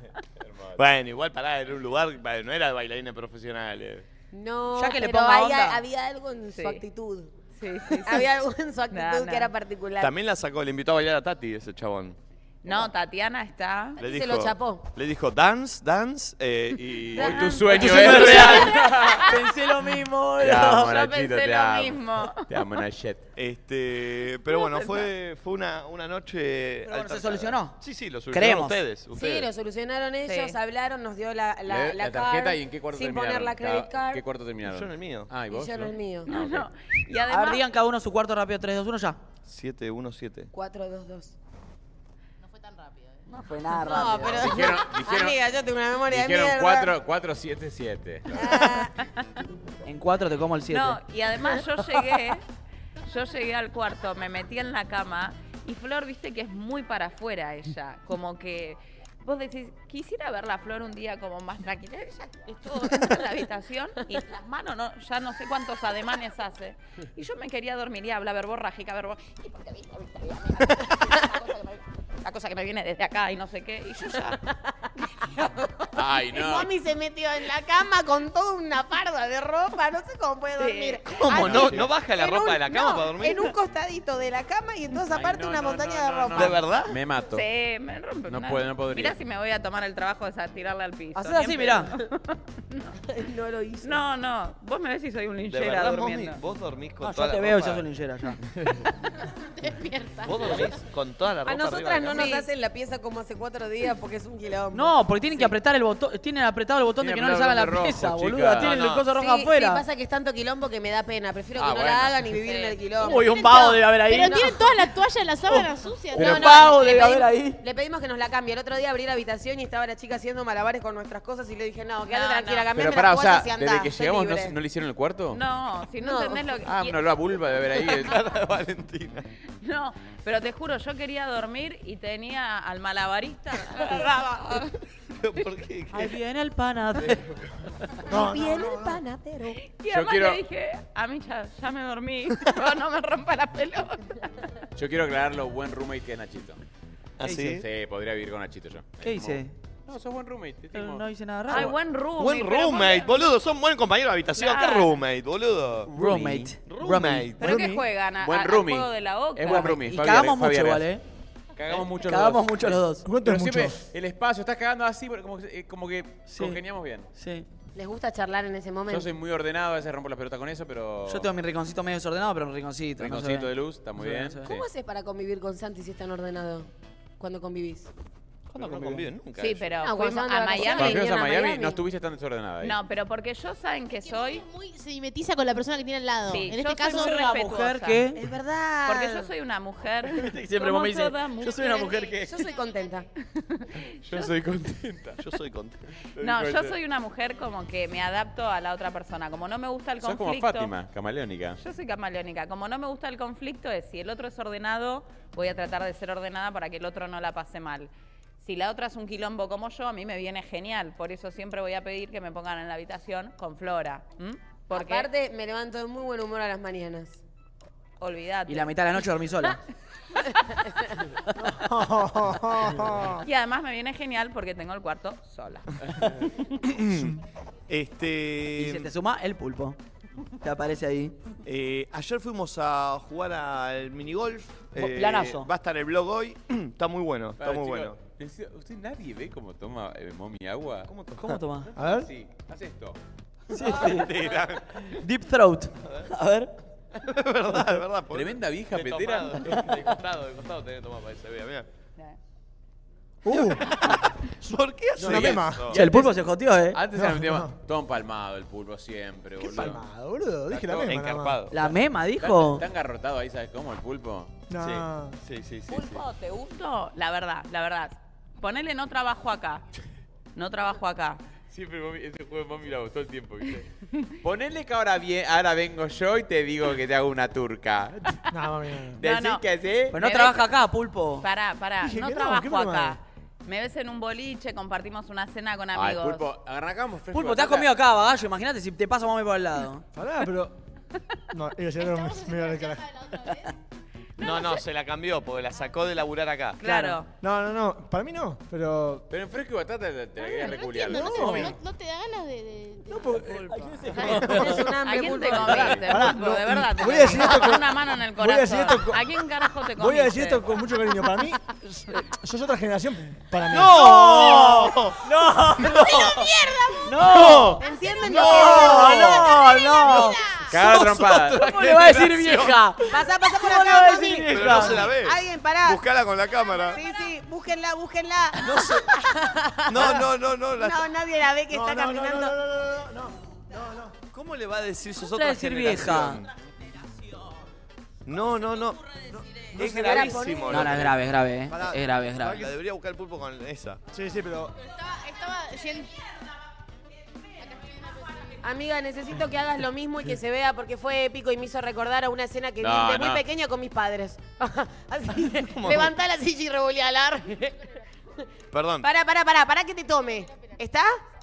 Bueno, igual pará, era un lugar, vale, no era de bailarines profesionales. No, Ya que le pero ponga ahí onda. había algo en Sí. su actitud. Sí, sí, sí. Había algo en su actitud No, no. que era particular. También la sacó, le invitó a bailar a Tati ese chabón. No, Tatiana está. Le dijo, Le dijo, dance, dance, eh, y... Hoy tu Dance. sueño es real. Pensé lo mismo. Te amo, Yo Nachito, pensé te lo amo. mismo. Te amo, Nachet. Este, pero bueno, fue, fue una, una noche... bueno, altercada. se solucionó. Sí, sí, lo solucionaron Creemos. ustedes, Sí, ustedes. lo solucionaron ellos, Sí. hablaron, nos dio la, la, Le- la la tarjeta card, y en qué cuarto Sin terminaron. poner la credit Cada- card. ¿Qué cuarto terminaron? Yo en el mío. Ah, ¿y Y vos? yo en Flor? el mío. Ah, ok. Y A ver, además, digan cada uno su cuarto rápido, 3, 2, 1 ya. 717. 422. No fue nada No, pero. Dijeron- dijeron- Amiga, yo tengo una memoria Dijeron de mierda. 4, 4, 7, 7. En 4 te como el 7. no, y además yo llegué Yo llegué al cuarto, me metí en la cama y Flor, viste que es muy para afuera ella. Como que vos decís, quisiera verla a Flor un día como más tranquila. Ella estuvo dentro de la habitación y las manos no, ya no sé cuántos ademanes hace. Y yo me quería dormir y habla verborrágica, verbo. y porque, viste, viste, viste, La cosa que me viene desde acá y no sé qué. Y yo ya. Ay, no. Mami se metió en la cama con toda una farda de ropa, no sé cómo puede dormir. Ah, ¿Cómo? Así, ¿No, ¿No baja la en ropa un- de la cama no, para dormir? En un costadito de la cama y entonces aparte una montaña de ropa. ¿De verdad? Me mato. Sí, me rompe No una- puede, no podría. Mirá si me voy a tomar el trabajo de sa- tirarla al piso. Haced así, Ni en mirá. pedo. no. lo hice. No, no. Vos me ves si soy un ¿De linchera verdad, mami? durmiendo. ¿Vos dormís con Ah, toda yo la te veo, ropa? ya soy linchera ya. Despierta. ¿Vos dormís con toda Ah, la ropa A arriba nosotras de la no cama? nos hacen la pieza como hace cuatro días porque es un quilombo. No, porque tienen que apretar el botón, tienen apretado el botón de que Tienen no les hagan la apretado el botón pieza, rojo, boluda. chica. Tienen el No, no. coso rojo sí, Sí, afuera. pasa que es tanto quilombo que me da pena. Prefiero que Ah, no bueno. la hagan y vivir en el quilombo. Uy, un vago debe haber ahí. Pero No. Oh, tienen toda la toalla, la sábana sucia. Pero todo. vago le debe haber pedimos- ahí. Le pedimos que nos la cambie. El otro día abrí la habitación y estaba la chica haciendo malabares con nuestras cosas y le dije, no, quédate No, tranquila, no. cambiame Pero las pará, o sea, cosas y andá. desde que sé llegamos, ¿no, libre". no le hicieron el cuarto? No, si no, No. entendés lo que. Ah, y- no, la vulva de haber ahí. eh. Valentina. No, pero te juro, yo quería dormir y tenía al malabarista. ¿Por qué? Ahí viene el panadero. Ahí viene el panadero. Y además quiero- le dije, a mí ya, ya me dormí, no, no me rompa la pelota. Yo quiero aclarar lo buen roommate que es Nachito. ¿Ah, sí? Sí, podría vivir con Nachito yo. ¿Qué Es como- hice? No, sos buen roommate. te No, estimo. no hice nada raro. Ay, buen room. Buen roommate, boludo. Son buen compañero de habitación. ¿Qué Claro. roommate, boludo? Roommate. Roommate. Ah. ¿Pero qué juegan? A, Buen a- al roomie. juego de la boca. Es buen roomie. Y Fabián, cagamos mucho Fabián. igual, eh. Cagamos mucho Cagamos los dos. mucho los dos. Pero siempre el espacio, estás cagando así, pero como, que- eh, como que Sí. congeniamos bien. Sí. Les gusta charlar en ese Yo momento. soy muy ordenado, a veces rompo la pelota con eso, pero... Yo tengo mi rinconcito medio desordenado, pero un rinconcito. no se Rinconcito ve. de luz, está muy No se ve, bien. no se ve. ¿Cómo haces para convivir con Santi si es tan ordenado? Cuando convivís. ¿Cuándo no conviven nunca? Sí, ellos. pero No, fuimos cuando a van de Miami. Cuando fuimos a Vinieron a Miami, Miami. no estuviste tan desordenada ahí. No, pero porque yo saben que soy. Muy se mimetiza con la persona que tiene al lado. Sí, en yo este soy caso, muy Una respetuosa. mujer que... Es verdad. Porque yo soy una mujer. Siempre como vos me dices, toda yo soy una mujer que... Yo soy contenta. Yo soy contenta. Yo soy contento. No, yo soy una mujer como que me adapto a la otra persona. Como no me gusta el Sos como conflicto. Fátima, camaleónica. Yo soy camaleónica. Como no me gusta el conflicto, es si el otro es ordenado, voy a tratar de ser ordenada para que el otro no la pase mal. Si la otra es un quilombo como yo, a mí me viene genial. Por eso siempre voy a pedir que me pongan en la habitación con Flora. ¿m? Porque, Aparte, me levanto de muy buen humor a las mañanas. olvídate. Y la mitad de la noche dormí sola. Y además me viene genial porque tengo el cuarto sola. Y se Este. te suma el pulpo. Te aparece ahí. eh, ayer fuimos a jugar al minigolf. Bu- Eh, planazo. Va a estar el blog hoy. está muy bueno, Ah, está Para, muy chicos, bueno. necesito- ¿Usted nadie ve cómo toma eh, mommy agua? ¿Cómo ¿Cómo tomás? A ver. Sí, haz esto. Ah, Mentira. Deep Throat. A ver. Es verdad, es verdad. por- Tremenda vieja De petera. tomado, De costado, de costado tenés que tomar para que se vea, mirá. Uh, ¿Por qué haces no, tema. eso? Che, el pulpo se joteó, eh. Antes No, era un tema. no. Todo empalmado el pulpo siempre, qué boludo. palmado, boludo. Está Dije la todo misma. nada más. Encarpado. La mema, Está dijo. tan garrotado ahí, ¿sabes cómo? El pulpo. No. Sí, sí, sí. sí. Pulpo, ¿te gusto? La verdad, la verdad. Ponele no trabajo acá. No trabajo acá. Siempre mami- ese juego mami la todo el tiempo, ¿viste? Ponele que ahora, bien, ahora vengo yo y te digo que te hago una turca. No, mami, no, no. Decís no. que Pero sí. no Me trabaja ves- acá, pulpo. Pará, pará, Dije no que no, trabajo ¿qué problema? acá. Me ves en un boliche, compartimos una cena con Ay, amigos. pulpo, arrancamos fresco. Pulpo, te has Batata. comido acá, bagallo. Imagínate si te pasa mami por el lado. Pará, pero. No, iba a llegar un- me iba a dar el carajo. No, no, se la cambió porque la sacó de laburar acá. Claro. No, no, no. Para mí no, pero. Pero en fresco y batata te, te la querías no, reculiar. entiendo, no, te- No. no- no te da ganas de. de- de- Tenés un ¿A hambre, quién pulpo. te comiste, Pará, Pulpo? no, de verdad. te voy a lo decir digo. esto con- Pon una mano en el voy a corazón. decir esto con- ¿A quién carajo te comiste? Voy a decir esto con mucho cariño. Para mí, sos otra generación. Para mí. ¡No! ¡No! ¡No! ¿Entienden lo que digo? ¡No! ¡No! no. Cagada trompada. ¿Cómo le va a decir vieja? Pasá, pasá por ¿Cómo le va acá, a decir mami. Pero no se la ve. Alguien, pará. Buscala con la cámara. Sí, sí, búsquenla, búsquenla. No se... No, no, no, no. la- No, nadie la ve que No, está no, no, no, caminando. no, no, no, no, no, no. ¿Cómo le va a decir sus ¿Cómo le va a otras decir vieja? No, no, no. No Es se la gravísimo. No, pone. lo no, que- es grave, es grave, eh. Pará, Es grave, es La grave. debería buscar el pulpo con esa. Sí, sí, pero. Estaba, estaba yendo. Amiga, necesito que hagas lo mismo y que se vea porque fue épico y me hizo recordar a una escena que No, vi de muy no. pequeña con mis padres. Así que levantá la silla y revoleala. Perdón, Pará, pará, pará, pará que te tome. ¿Está?